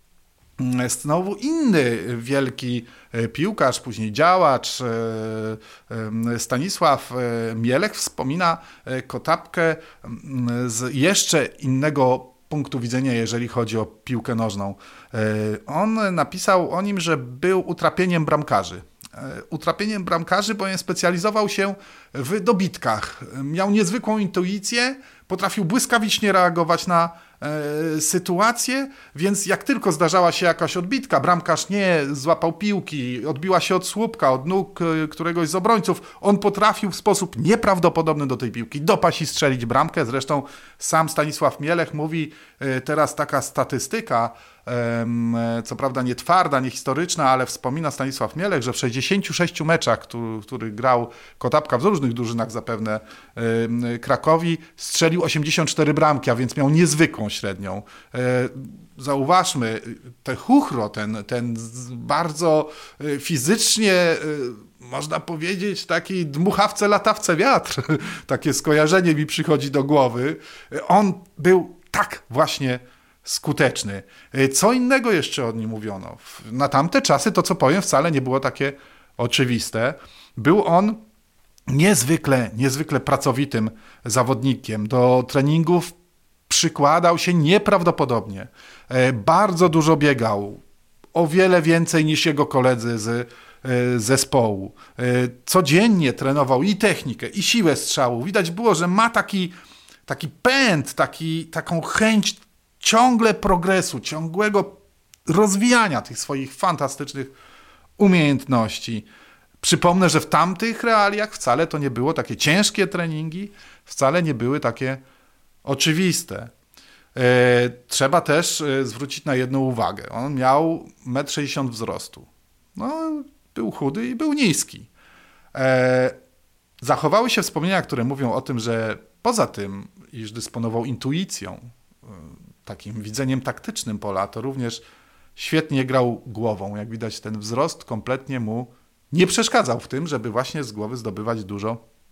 Mm, znowu inny wielki piłkarz, później działacz, Stanisław Mielek wspomina Kotapkę mm, z jeszcze innego punktu widzenia, jeżeli chodzi o piłkę nożną. On napisał o nim, że był utrapieniem bramkarzy. Utrapieniem bramkarzy, bowiem specjalizował się w dobitkach. Miał niezwykłą intuicję, potrafił błyskawicznie reagować na e, sytuację, więc jak tylko zdarzała się jakaś odbitka, bramkarz nie złapał piłki, odbiła się od słupka, od nóg e, któregoś z obrońców, on potrafił w sposób nieprawdopodobny do tej piłki dopaść i strzelić bramkę. Zresztą sam Stanisław Mielech mówi e, teraz taka statystyka, co prawda nie twarda, nie historyczna, ale wspomina Stanisław Mielek, że w 66 meczach, w których grał Kotapka w różnych drużynach zapewne Krakowi, strzelił 84 bramki, a więc miał niezwykłą średnią. E, zauważmy, te chuchro, ten, ten bardzo e, fizycznie e, można powiedzieć, taki dmuchawce, latawce wiatr. Takie skojarzenie mi przychodzi do głowy. On był tak właśnie skuteczny. Y, co innego jeszcze od nim mówiono? Na tamte czasy to, co powiem, wcale nie było takie oczywiste. Był on niezwykle, niezwykle pracowitym zawodnikiem. Do treningów przykładał się nieprawdopodobnie. E, bardzo dużo biegał, o wiele więcej niż jego koledzy z e, zespołu. E, codziennie trenował i technikę, i siłę strzału. Widać było, że ma taki, taki pęd, taki, taką chęć ciągle progresu, ciągłego rozwijania tych swoich fantastycznych umiejętności. Przypomnę, że w tamtych realiach wcale to nie było takie ciężkie treningi, wcale nie były takie oczywiste. E, trzeba też e, zwrócić na jedną uwagę. On miał 1,60 m wzrostu. No, był chudy i był niski. E, zachowały się wspomnienia, które mówią o tym, że poza tym, iż dysponował intuicją, takim widzeniem taktycznym pola, to również świetnie grał głową. Jak widać, ten wzrost kompletnie mu nie przeszkadzał w tym, żeby właśnie z głowy zdobywać dużo